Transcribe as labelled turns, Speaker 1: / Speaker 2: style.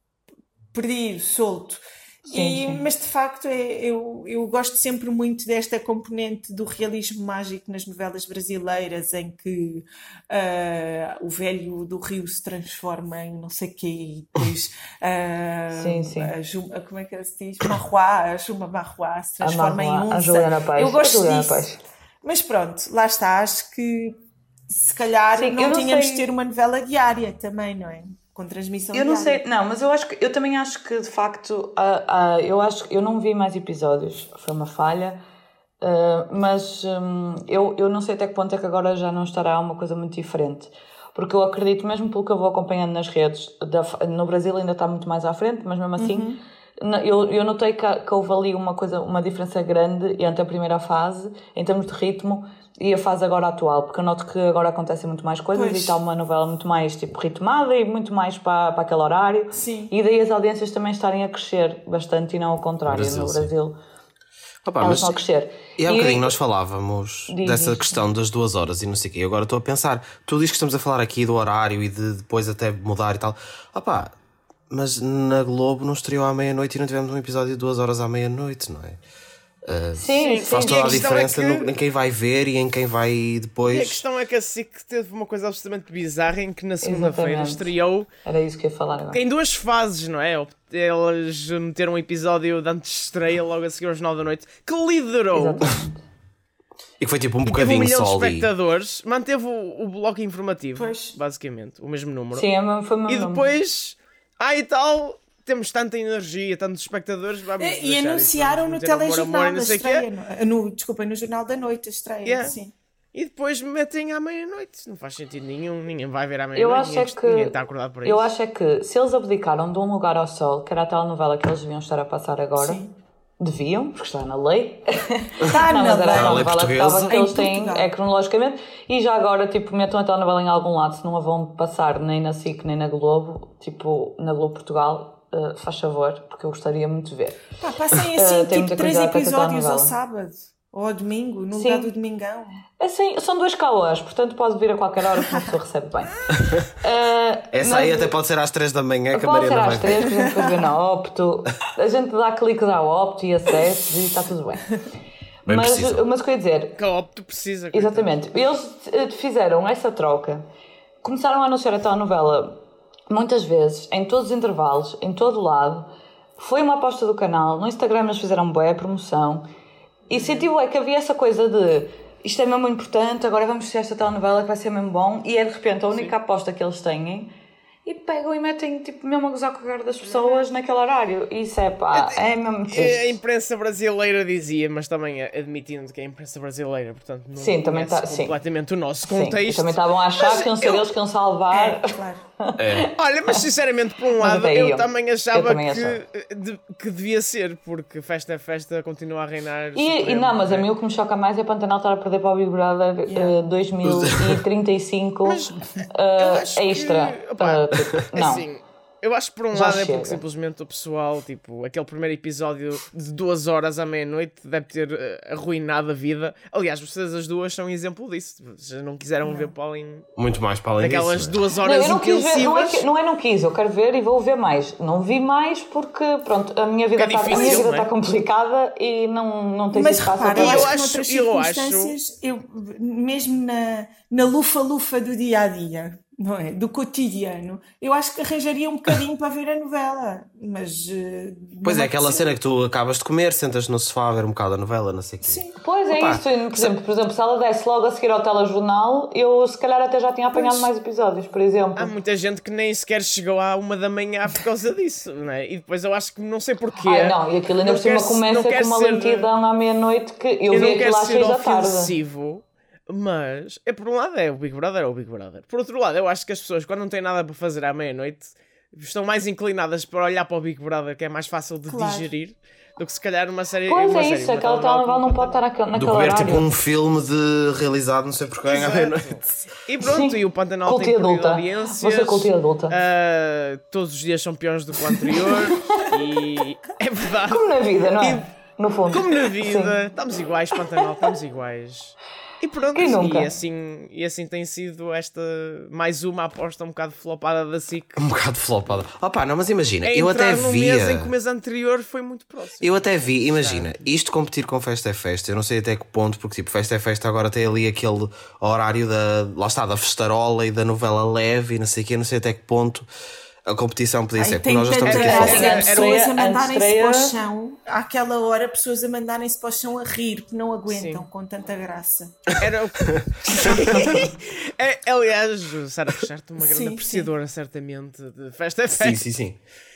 Speaker 1: perdido, solto.
Speaker 2: Sim,
Speaker 1: E-
Speaker 2: sim.
Speaker 1: Mas de facto é, eu, eu gosto sempre muito desta componente do realismo mágico nas novelas brasileiras, em que ah, o velho do Rio se transforma em não sei quê, e depois ah,
Speaker 2: Sim, sim.
Speaker 1: A Juma, como é que se diz? Marroá, a Juma Marroá se transforma em
Speaker 2: Marroá,
Speaker 1: onça.
Speaker 2: a Juliana Paz.
Speaker 1: Eu gosto
Speaker 2: Juliana
Speaker 1: disso.
Speaker 2: Paz.
Speaker 1: Mas pronto, lá está. Acho que se calhar
Speaker 2: Sim,
Speaker 1: não
Speaker 2: não
Speaker 1: tínhamos
Speaker 2: sei-
Speaker 1: de ter uma novela diária também, não é? Com transmissão
Speaker 2: Eu não
Speaker 1: diária.
Speaker 2: sei, não, mas eu acho que eu também acho que de facto ah, ah, eu acho que eu não vi mais episódios, foi uma falha, ah, mas hum, eu, eu não sei até que ponto é que agora já não estará uma coisa muito diferente. Porque eu acredito, mesmo pelo que eu vou acompanhando nas redes, da- no Brasil ainda está muito mais à frente, mas mesmo assim na- eu, eu notei que, que houve ali uma, coisa, uma diferença grande entre a primeira fase, em termos de ritmo, e a fase agora atual, porque eu noto que agora acontecem muito mais coisas
Speaker 1: Pois.
Speaker 2: e está uma novela muito mais tipo ritmada e muito mais para, para aquele horário.
Speaker 1: Sim.
Speaker 2: E daí as audiências também estarem a crescer bastante e não ao contrário.
Speaker 3: Brasil,
Speaker 2: no
Speaker 3: sim.
Speaker 2: Brasil
Speaker 3: Opa,
Speaker 2: elas
Speaker 3: mas-
Speaker 2: estão a crescer.
Speaker 3: E há um bocadinho nós falávamos
Speaker 2: Diz
Speaker 3: dessa
Speaker 2: isto.
Speaker 3: questão das duas horas e não sei o quê. Agora estou a pensar, tu dizes que estamos a falar aqui do horário e de depois até mudar e tal. Opá, mas na Globo não estreou à meia-noite e não tivemos um episódio de duas horas à meia-noite, não é?
Speaker 2: Sim, sim.
Speaker 3: Faz toda
Speaker 4: a
Speaker 3: a
Speaker 4: é
Speaker 3: diferença
Speaker 4: que-
Speaker 3: no- em quem vai ver e em quem vai
Speaker 4: E a
Speaker 3: depois.
Speaker 4: questão é que a SIC teve uma coisa absolutamente bizarra em que na segunda-feira estreou
Speaker 2: Era isso que eu ia falar agora.
Speaker 4: em duas fases, não é? Eles meteram um episódio de antes de estreia, logo a seguir às 9 da noite, que liderou
Speaker 2: Exatamente.
Speaker 3: E que foi tipo um
Speaker 4: um
Speaker 3: bocadinho
Speaker 4: milhão de
Speaker 3: só ali.
Speaker 4: espectadores, manteve o, o bloco informativo,
Speaker 1: Pois.
Speaker 4: basicamente, o mesmo número.
Speaker 2: Sim, é foi mesmo.
Speaker 4: E depois, ah e tal, temos tanta energia, tantos espectadores, vamos
Speaker 1: E, e
Speaker 4: deixar
Speaker 1: anunciaram
Speaker 4: isso,
Speaker 1: no
Speaker 4: meter amor, amor
Speaker 1: telejornal
Speaker 4: e
Speaker 1: da estreia. no- No, desculpem, no Jornal da Noite a estreia.
Speaker 4: Yeah.
Speaker 1: Sim.
Speaker 4: E depois metem à meia-noite. Não faz sentido nenhum. Ninguém vai ver à meia-noite.
Speaker 2: Eu acho
Speaker 4: ninguém,
Speaker 2: é que.
Speaker 4: ninguém está acordado para
Speaker 2: eu
Speaker 4: isso.
Speaker 2: acho é que se eles abdicaram de um lugar ao sol, que era a telenovela que eles deviam estar a passar agora,
Speaker 1: Sim.
Speaker 2: Deviam, porque está na lei.
Speaker 1: Está
Speaker 2: não,
Speaker 1: na
Speaker 2: mas era a
Speaker 1: lei.
Speaker 3: lei
Speaker 2: telenovela que,
Speaker 3: portuguesa.
Speaker 2: estava, que eles têm é cronologicamente. E já agora, tipo, metam a telenovela em algum lado, se não a vão passar nem na SIC nem na Globo, tipo, na Globo Portugal, eh, faz favor, porque eu gostaria muito de ver.
Speaker 1: Pá, passem
Speaker 2: Eh,
Speaker 1: assim,
Speaker 2: tem
Speaker 1: tipo, três episódios ao sábado. Ou ao domingo, no
Speaker 2: Sim.
Speaker 1: lugar do domingão.
Speaker 2: Assim, são duas calas, portanto pode vir a qualquer hora que uma pessoa recebe bem. Eh,
Speaker 3: Essa aí até pode ser às 3 da manhã que a
Speaker 2: Pode ser às
Speaker 3: ver.
Speaker 2: três, que a gente depois vê na Opto. A gente dá cliques à Opto e acessos e está tudo bem.
Speaker 3: Bem
Speaker 2: mas, mas o que eu ia dizer,
Speaker 4: Que a Opto precisa. coitado.
Speaker 2: exatamente, eles fizeram essa troca, começaram a anunciar a telenovela muitas vezes, em todos os intervalos, em todo lado. Foi uma aposta do canal, no Instagram eles fizeram boa promoção e sentiu é que havia essa coisa de isto é mesmo importante, agora vamos assistir esta telenovela que vai ser mesmo bom e é de repente a única aposta que eles têm e pegam e metem tipo mesmo a gozar com a cara das pessoas naquele horário. Isso é pá, é mesmo
Speaker 4: A
Speaker 2: triste.
Speaker 4: imprensa brasileira dizia, mas também admitindo que é a imprensa brasileira, portanto, não
Speaker 2: Sim, também tá- sim.
Speaker 4: completamente o nosso
Speaker 2: Sim,
Speaker 4: contexto.
Speaker 2: também estavam a achar
Speaker 4: Mas
Speaker 2: que iam ser
Speaker 4: eu-
Speaker 2: eles que iam salvar.
Speaker 1: É, claro.
Speaker 4: Olha, mas sinceramente, por um
Speaker 2: Mas
Speaker 4: lado, eu
Speaker 2: iam.
Speaker 4: também achava
Speaker 2: Eu também
Speaker 4: que,
Speaker 2: achava.
Speaker 4: que devia ser, porque festa é festa, continua a reinar.
Speaker 2: E, e não, mas a
Speaker 4: é?
Speaker 2: mim o que me choca mais é Pantanal estar a perder para o Big Brother 2035
Speaker 4: Mas,
Speaker 2: eh,
Speaker 4: eu acho que-
Speaker 2: extra.
Speaker 4: opá,
Speaker 2: Eh, tipo, não.
Speaker 4: Assim, eu acho que por um
Speaker 2: Já
Speaker 4: lado é
Speaker 2: chega.
Speaker 4: porque simplesmente o pessoal, tipo, aquele primeiro episódio de duas horas à meia-noite deve ter eh, arruinado a vida. Aliás, vocês as duas são um exemplo disso. Vocês não quiseram ver Pauline
Speaker 3: Muito mais para além
Speaker 4: naquelas
Speaker 3: disso.
Speaker 4: duas
Speaker 2: Não,
Speaker 4: horas
Speaker 2: eu não quis ver, não é, que, não é não quis, eu quero ver e vou ver mais. Não vi mais porque, pronto, a minha vida
Speaker 4: é
Speaker 2: está a minha
Speaker 4: difícil,
Speaker 2: vida
Speaker 4: não é?
Speaker 2: está complicada e não, não tem
Speaker 1: Mas
Speaker 2: sido fácil
Speaker 1: repara, eu
Speaker 2: para
Speaker 4: eu
Speaker 1: acho
Speaker 4: eu acho-
Speaker 1: circunstâncias, eu, mesmo na, na lufa-lufa do dia a dia, não é? Do cotidiano, eu acho que arranjaria um bocadinho para ver a novela. Mas. eh,
Speaker 3: Pois é, aquela cena que tu acabas de comer, sentas no sofá a ver um bocado a novela, não sei o quê.
Speaker 1: Sim.
Speaker 2: Pois é
Speaker 3: Opa,
Speaker 2: isso, e, por exemplo, por exemplo, se ela desse logo a seguir ao telejornal, eu se calhar até já tinha apanhado
Speaker 1: Pois.
Speaker 2: mais episódios, por exemplo.
Speaker 4: Há muita gente que nem sequer chegou à uma da manhã por causa disso, não é? E depois eu acho que não sei porquê.
Speaker 2: Ai não, e aquilo ainda por cima começa com uma
Speaker 4: ser-
Speaker 2: lentidão à meia-noite que eu,
Speaker 4: eu
Speaker 2: vi aquilo às seis da tarde.
Speaker 4: ofensivo, mas é por um lado é o Big Brother é o Big Brother. Por outro lado, eu acho que as pessoas quando não têm nada para fazer à meia-noite estão mais inclinadas para olhar para o Big Brother, que é mais fácil de
Speaker 1: Claro.
Speaker 4: digerir, do que se calhar uma série.
Speaker 2: Pois
Speaker 4: uma
Speaker 2: é
Speaker 4: série,
Speaker 2: isso,
Speaker 4: uma
Speaker 2: aquela telenovela não pode estar naquele,
Speaker 3: Do ver tipo um filme de realizado, não sei porquê, à meia-noite.
Speaker 4: E pronto,
Speaker 2: Sim.
Speaker 4: e o Pantanal
Speaker 2: Culto
Speaker 4: tem
Speaker 2: e adulta.
Speaker 4: audiências.
Speaker 2: Você culto e adulta.
Speaker 4: ah, todos os dias são piores do que o anterior. e é verdade.
Speaker 2: Como na vida, não é? No fundo.
Speaker 4: Como na
Speaker 2: Sim.
Speaker 4: vida, estamos iguais, Pantanal, estamos iguais. E pronto,
Speaker 2: Quem nunca?
Speaker 4: e assim, e assim tem sido esta mais uma aposta um bocado flopada da SIC.
Speaker 3: Um bocado flopada. Opa, não, mas imagina,
Speaker 4: É
Speaker 3: eu até
Speaker 4: mês em
Speaker 3: via.
Speaker 4: que o mês anterior foi muito próximo.
Speaker 3: Eu até vi, imagina, isto competir com Festa é Festa, eu não sei até que ponto, porque tipo, Festa é Festa agora tem ali aquele horário da, lá está, da festarola e da novela leve e não sei o quê, não sei até que ponto a competição podia ser, porque
Speaker 1: tem
Speaker 3: nós já estamos aqui a falar.
Speaker 4: Era-
Speaker 1: pessoas
Speaker 2: era-
Speaker 1: a mandarem-se para o chão, àquela hora, pessoas a mandarem-se para o chão a rir, que não aguentam
Speaker 4: Sim.
Speaker 1: com tanta graça.
Speaker 4: Era o é, Aliás, Sara Peixarto, uma grande
Speaker 1: Sim,
Speaker 4: apreciadora, certamente, de festa é
Speaker 3: Sim,
Speaker 4: festa.
Speaker 3: sim, sim.